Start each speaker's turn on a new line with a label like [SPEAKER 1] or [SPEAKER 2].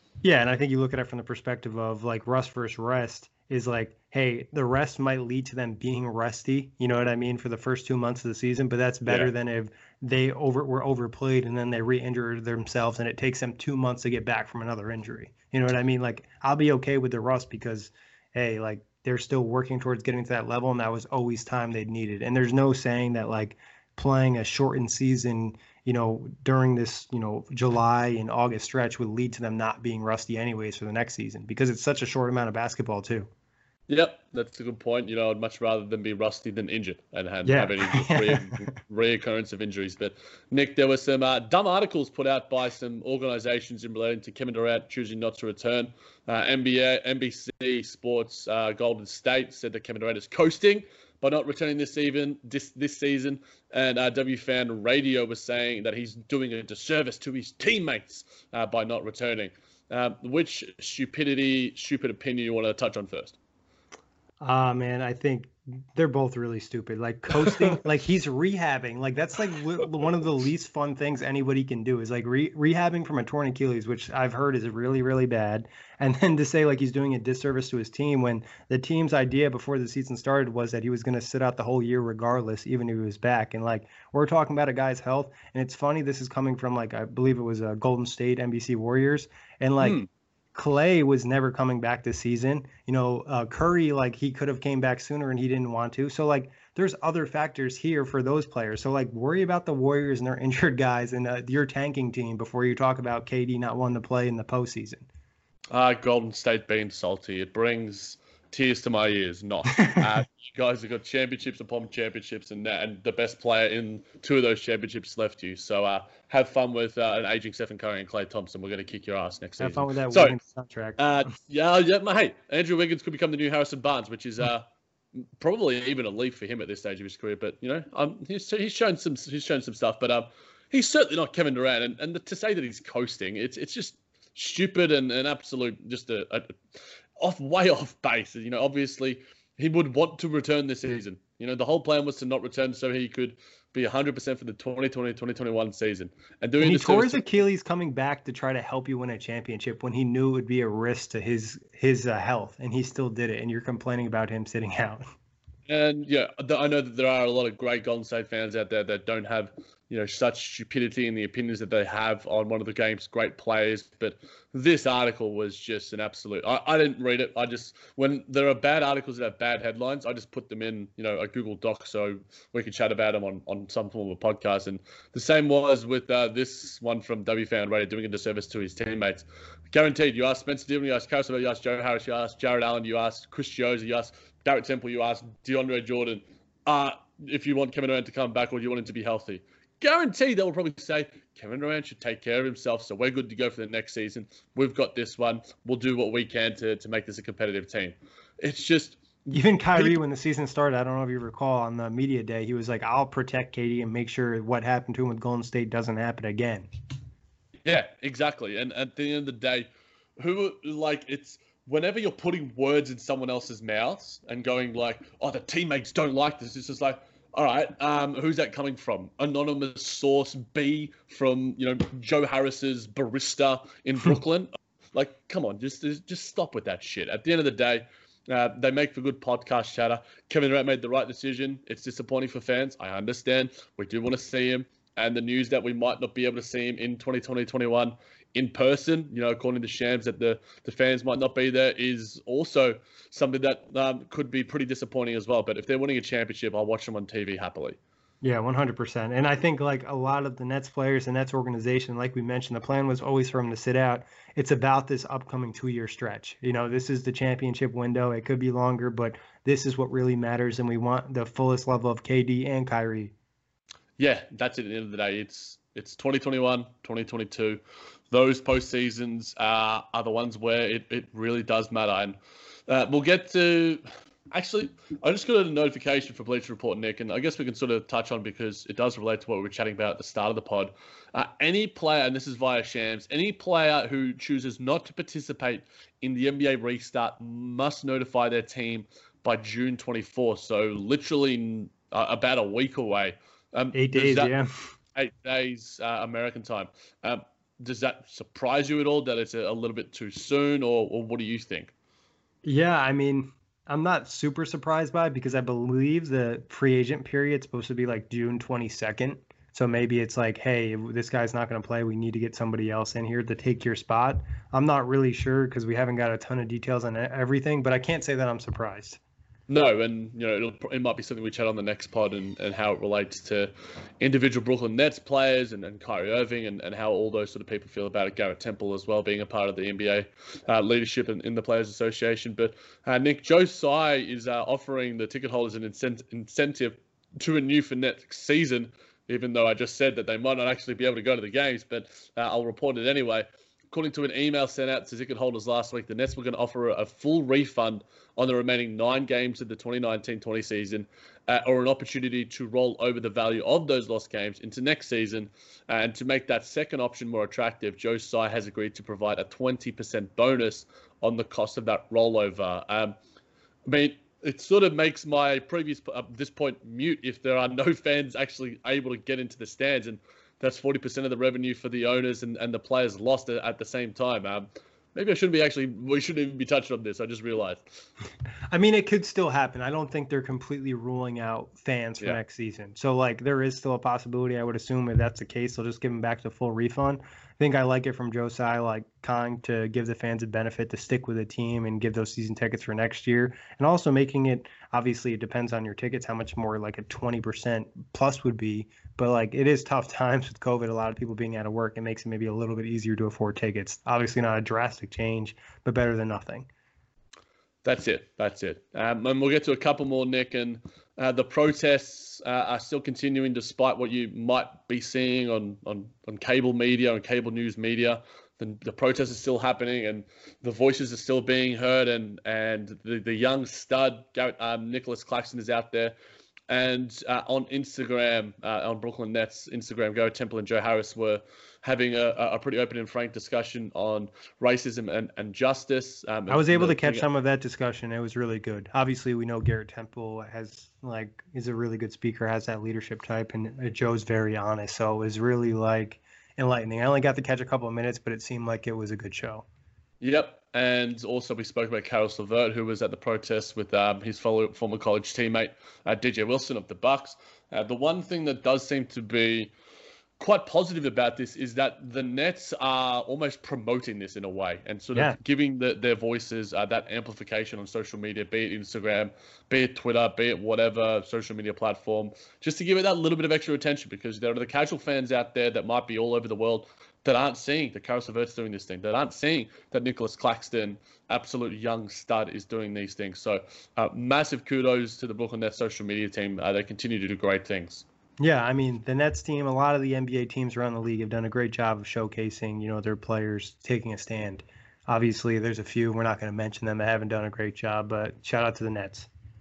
[SPEAKER 1] Yeah, and I think you look at it from the perspective of like rust versus rest. is like, hey, the rest might lead to them being rusty. You know what I mean for the first two months of the season, but that's better yeah. than if they over were overplayed and then they re-injured themselves and it takes them two months to get back from another injury. You know what I mean? Like I'll be okay with the rust because, hey, like they're still working towards getting to that level, and that was always time they'd needed. And there's no saying that like playing a shortened season, you know, during this, you know, July and August stretch would lead to them not being rusty anyways for the next season because it's such a short amount of basketball too.
[SPEAKER 2] Yep, that's a good point. You know, I'd much rather than be rusty than injured and have, yeah. have any re- reoccurrence of injuries. But Nick, there were some uh, dumb articles put out by some organisations in relating to Kevin Durant choosing not to return. Uh, NBA, NBC Sports, uh, Golden State said that Kevin Durant is coasting by not returning this season. This this season, and uh, WFAN Radio was saying that he's doing a disservice to his teammates uh, by not returning. Uh, which stupidity, stupid opinion you want to touch on first?
[SPEAKER 1] Ah, uh, man, I think they're both really stupid. Like coasting, like he's rehabbing. Like that's like one of the least fun things anybody can do is like re- rehabbing from a torn Achilles, which I've heard is really really bad. And then to say like he's doing a disservice to his team when the team's idea before the season started was that he was going to sit out the whole year regardless, even if he was back. And like we're talking about a guy's health, and it's funny this is coming from like I believe it was a uh, Golden State NBC Warriors, and like. Hmm Klay was never coming back this season. You know, uh, Curry, like he could have came back sooner and he didn't want to. So like, there's other factors here for those players. So like, worry about the Warriors and their injured guys and uh, your tanking team before you talk about KD not wanting to play in the postseason.
[SPEAKER 2] Uh, Golden State being salty. It brings tears to my ears. Not. Uh, you guys have got championships upon championships, and and the best player in two of those championships left you. So uh, have fun with uh, an aging Stephen Curry and Klay Thompson. We're going to kick your ass next
[SPEAKER 1] have
[SPEAKER 2] season.
[SPEAKER 1] Have fun with that so, Wiggins contract.
[SPEAKER 2] Uh, yeah, yeah. Hey, Andrew Wiggins could become the new Harrison Barnes, which is uh, probably even a leap for him at this stage of his career. But you know, um, he's he's shown some he's shown some stuff, but um, he's certainly not Kevin Durant. And and to say that he's coasting, it's it's just stupid and an absolute just a, a off way off base. You know, obviously he would want to return this season. You know, the whole plan was to not return so he could be 100% for the 2020-2021 season. And doing
[SPEAKER 1] and he tore his Achilles coming back to try to help you win a championship when he knew it would be a risk to his his uh, health, and he still did it. And you're complaining about him sitting out.
[SPEAKER 2] And yeah, I know that there are a lot of great Golden State fans out there that don't have you know such stupidity in the opinions that they have on one of the game's great players. But this article was just an absolute. I, I didn't read it. I just when there are bad articles that have bad headlines, I just put them in you know a Google Doc so we can chat about them on on some form of a podcast. And the same was with uh, this one from WFAN Radio doing a disservice to his teammates. Guaranteed. You asked Spencer Dinwiddie, you asked Caris LeVert, you asked Joe Harris, you asked Jarrett Allen, you asked Chris Jones, you asked Garrett Temple, you asked DeAndre Jordan. Uh, if you want Kevin Durant to come back or do you want him to be healthy? guarantee they will probably say Kevin Durant should take care of himself, so we're good to go for the next season. We've got this one. We'll do what we can to to make this a competitive team. It's just
[SPEAKER 1] even Kyrie, when the season started, I don't know if you recall on the media day, he was like, "I'll protect KD and make sure what happened to him with Golden State doesn't happen again."
[SPEAKER 2] Yeah, exactly. And at the end of the day, who like it's whenever you're putting words in someone else's mouths and going like, "Oh, the teammates don't like this," it's just like, all right, um, who's that coming from? Anonymous source B from you know Joe Harris's barista in Brooklyn. like, come on, just just stop with that shit. At the end of the day, uh, they make for good podcast chatter. Kevin Durant made the right decision. It's disappointing for fans. I understand. We do want to see him. And the news that we might not be able to see him in 2020 21 in person, you know, according to Shams, that the, the fans might not be there is also something that um, could be pretty disappointing as well. But if they're winning a championship, I'll watch them on TV happily.
[SPEAKER 1] Yeah, 100%. And I think like a lot of the Nets players, and Nets organization, like we mentioned, the plan was always for them to sit out. It's about this upcoming two year stretch. You know, this is the championship window. It could be longer, but this is what really matters. And we want the fullest level of KD and Kyrie.
[SPEAKER 2] Yeah, that's it at the end of the day. It's it's 2021, 2022 those postseasons are, are the ones where it, it really does matter. And uh, we'll get to. Actually, I just got a notification for Bleacher Report, Nick, and I guess we can sort of touch on because it does relate to what we were chatting about at the start of the pod. Uh, any player, and this is via Shams, any player who chooses not to participate in the NBA restart must notify their team by June 24th. So literally uh, about a week away.
[SPEAKER 1] Um, eight days, that, yeah.
[SPEAKER 2] Eight days uh, American time. Um, does that surprise you at all that it's a, a little bit too soon, or, or what do you think?
[SPEAKER 1] Yeah, I mean, I'm not super surprised by it because I believe the free agent period is supposed to be like June 22nd. So maybe it's like, hey, this guy's not going to play. We need to get somebody else in here to take your spot. I'm not really sure because we haven't got a ton of details on everything, but I can't say that I'm surprised.
[SPEAKER 2] No, and you know it might be something we chat on the next pod and, and how it relates to individual Brooklyn Nets players and, and Kyrie Irving and, and how all those sort of people feel about it. Garrett Temple as well being a part of the NBA uh, leadership in, in, the Players Association. But uh, Nick Tsai is uh, offering the ticket holders an incent- incentive to renew for next season. Even though I just said that they might not actually be able to go to the games, but uh, I'll report it anyway according to an email sent out to ticket holders last week, the Nets were going to offer a full refund on the remaining nine games of the 2019-20 season, uh, or an opportunity to roll over the value of those lost games into next season. And to make that second option more attractive, Joe Tsai has agreed to provide a 20% bonus on the cost of that rollover. Um, I mean, it sort of makes my previous uh, this point mute if there are no fans actually able to get into the stands and that's 40% of the revenue for the owners and, and the players lost at the same time. Um, maybe I shouldn't be actually, we shouldn't even be touching on this. I just realized.
[SPEAKER 1] I mean, it could still happen. I don't think they're completely ruling out fans for yeah. next season. So, like, there is still a possibility. I would assume if that's the case, they'll just give them back the full refund I think I like it from Joe like Kong, to give the fans a benefit to stick with the team and give those season tickets for next year, and also making it obviously it depends on your tickets how much more like a twenty percent plus would be, but like it is tough times with COVID. A lot of people being out of work, it makes it maybe a little bit easier to afford tickets. Obviously, not a drastic change, but better than nothing.
[SPEAKER 2] That's it. That's it. Um, and we'll get to a couple more, Nick. And uh, the protests uh, are still continuing despite what you might be seeing on, on, on cable media and cable news media. The, the protests are still happening and the voices are still being heard. And, and the, the young stud, um, Nicholas Claxton, is out there. And uh, on Instagram, uh, on Brooklyn Nets Instagram, Go Temple and Joe Harris were having a, a pretty open and frank discussion on racism and, and justice.
[SPEAKER 1] Um, I was able to catch some of that discussion. It was really good. Obviously, we know Garrett Temple has like is a really good speaker, has that leadership type, and uh, Joe's very honest. So it was really like enlightening. I only got to catch a couple of minutes, but it seemed like it was a good show.
[SPEAKER 2] Yep. And also, we spoke about Caris LeVert, who was at the protest with um, his former college teammate, uh, DJ Wilson of the Bucks. Uh, the one thing that does seem to be quite positive about this is that the Nets are almost promoting this in a way and sort yeah. of giving the, their voices uh, that amplification on social media, be it Instagram, be it Twitter, be it whatever social media platform, just to give it that little bit of extra attention because there are the casual fans out there that might be all over the world that aren't seeing that Caris LeVert's doing this thing, that aren't seeing that Nicholas Claxton, absolute young stud, is doing these things. So, uh, massive kudos to the Brooklyn Nets social media team. Uh, they continue to do great things.
[SPEAKER 1] Yeah, I mean the Nets team, a lot of the NBA teams around the league have done a great job of showcasing, you know, their players taking a stand. Obviously, there's a few we're not going to mention them that haven't done a great job, but shout out to the Nets.